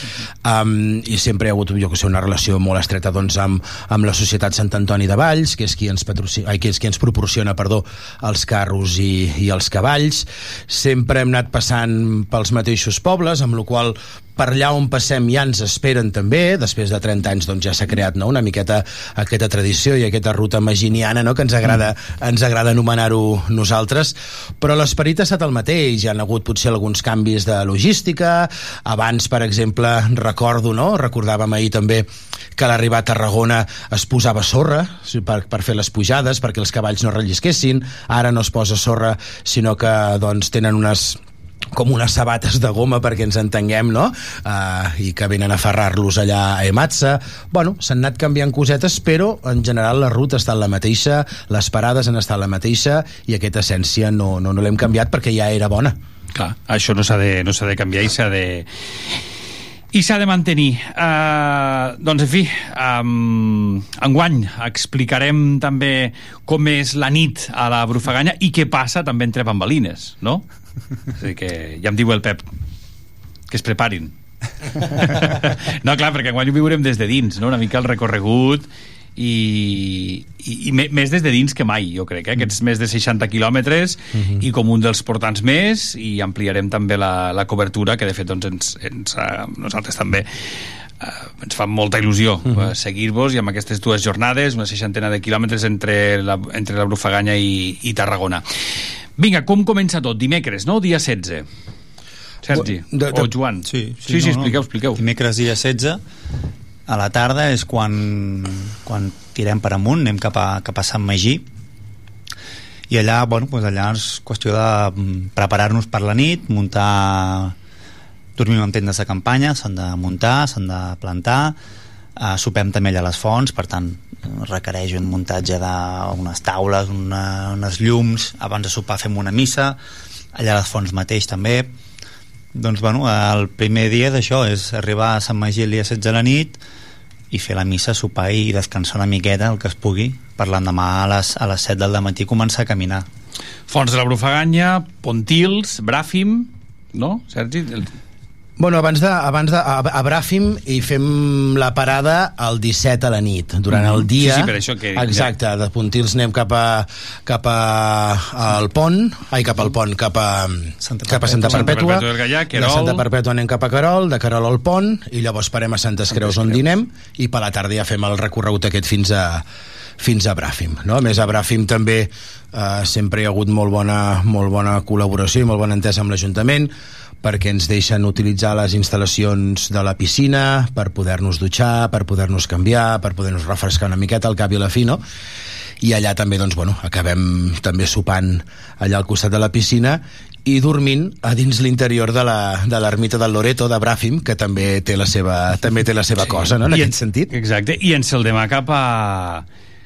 Um, I sempre hi ha hagut, jo que sé, una relació molt estreta doncs, amb, amb la Societat Sant Antoni de Valls, que és qui ens, patroci... Ai, que és qui ens proporciona perdó, els carros i, i els cavalls. Sempre hem anat passant pels mateixos pobles, amb la qual per allà on passem ja ens esperen també, després de 30 anys doncs ja s'ha creat no? una miqueta aquesta tradició i aquesta ruta maginiana no? que ens agrada, ens agrada anomenar-ho nosaltres, però l'esperit ha estat el mateix, hi ha hagut potser alguns canvis de logística, abans per exemple recordo, no? recordàvem ahir també que l'arribar a Tarragona es posava sorra per, per fer les pujades, perquè els cavalls no rellisquessin, ara no es posa sorra sinó que doncs tenen unes com unes sabates de goma perquè ens entenguem, no? Uh, I que venen a ferrar-los allà a Ematsa. Bueno, s'han anat canviant cosetes, però en general la ruta ha estat la mateixa, les parades han estat la mateixa i aquesta essència no, no, no l'hem canviat perquè ja era bona. Clar, això no s'ha de, no de canviar i s'ha de i s'ha de mantenir. Uh, doncs, en fi, um, enguany explicarem també com és la nit a la Brufaganya i què passa també entre bambalines, no? És a dir, que ja em diu el Pep que es preparin. no, clar, perquè enguany ho viurem des de dins, no? una mica el recorregut i, i, i més des de dins que mai, jo crec, eh? aquests més de 60 quilòmetres Mhm. i com un dels portants més i ampliarem també la, la cobertura que de fet doncs, ens, ens, uh, nosaltres també uh, ens fa molta il·lusió uh, Mhm. seguir-vos i amb aquestes dues jornades una seixantena de quilòmetres entre la, entre la Brufaganya i, i Tarragona Vinga, com comença tot? Dimecres, no? Dia 16 Sergi, De- de- o Joan. Sí, sí, sí, expliqueu, expliqueu. Dimecres dia 16 a la tarda és quan, quan tirem per amunt, anem cap a, cap a Sant Magí. I allà, bueno, doncs allà és qüestió de mm, preparar-nos per la nit, muntar dormim en tendes de campanya, s'han de muntar, s'han de plantar eh, sopem també allà a les fonts per tant requereix un muntatge d'unes taules, una, unes llums abans de sopar fem una missa allà a les fonts mateix també doncs bueno, el primer dia d'això és arribar a Sant Magí el dia 16 de la nit i fer la missa, sopar i descansar una miqueta el que es pugui per l'endemà a les, a les 7 del matí començar a caminar Fons de la Brufaganya, Pontils, Bràfim, no, Sergi? El... Bueno, abans de, abans de, a, a Bràfim hi fem la parada el 17 a la nit, durant Mhm. el dia. Sí, sí, per això que- Exacte, de Pontils anem cap a, cap a, al pont, ai, cap al pont, cap a Santa cap a Santa Santa Perpètua. Perpètua del Gallà, de. Santa Perpètua anem cap a Carol, de Carol al pont, i llavors parem a Santes Creus on dinem, i per la tarda ja fem el recorregut aquest fins a, fins a Bràfim. No? A més, a Bràfim també eh, sempre hi ha hagut molt bona, molt bona col·laboració i molt bona entesa amb l'Ajuntament perquè ens deixen utilitzar les instal·lacions de la piscina per poder-nos dutxar, per poder-nos canviar, per poder-nos refrescar una miqueta al cap i a la fi, no? i allà també doncs, bueno, acabem també sopant allà al costat de la piscina i dormint a dins l'interior de la- de l'ermita del Loreto de Bràfim que també té la seva, també té la seva sí. cosa no? en I aquest sentit Exacte, i ens el demà cap a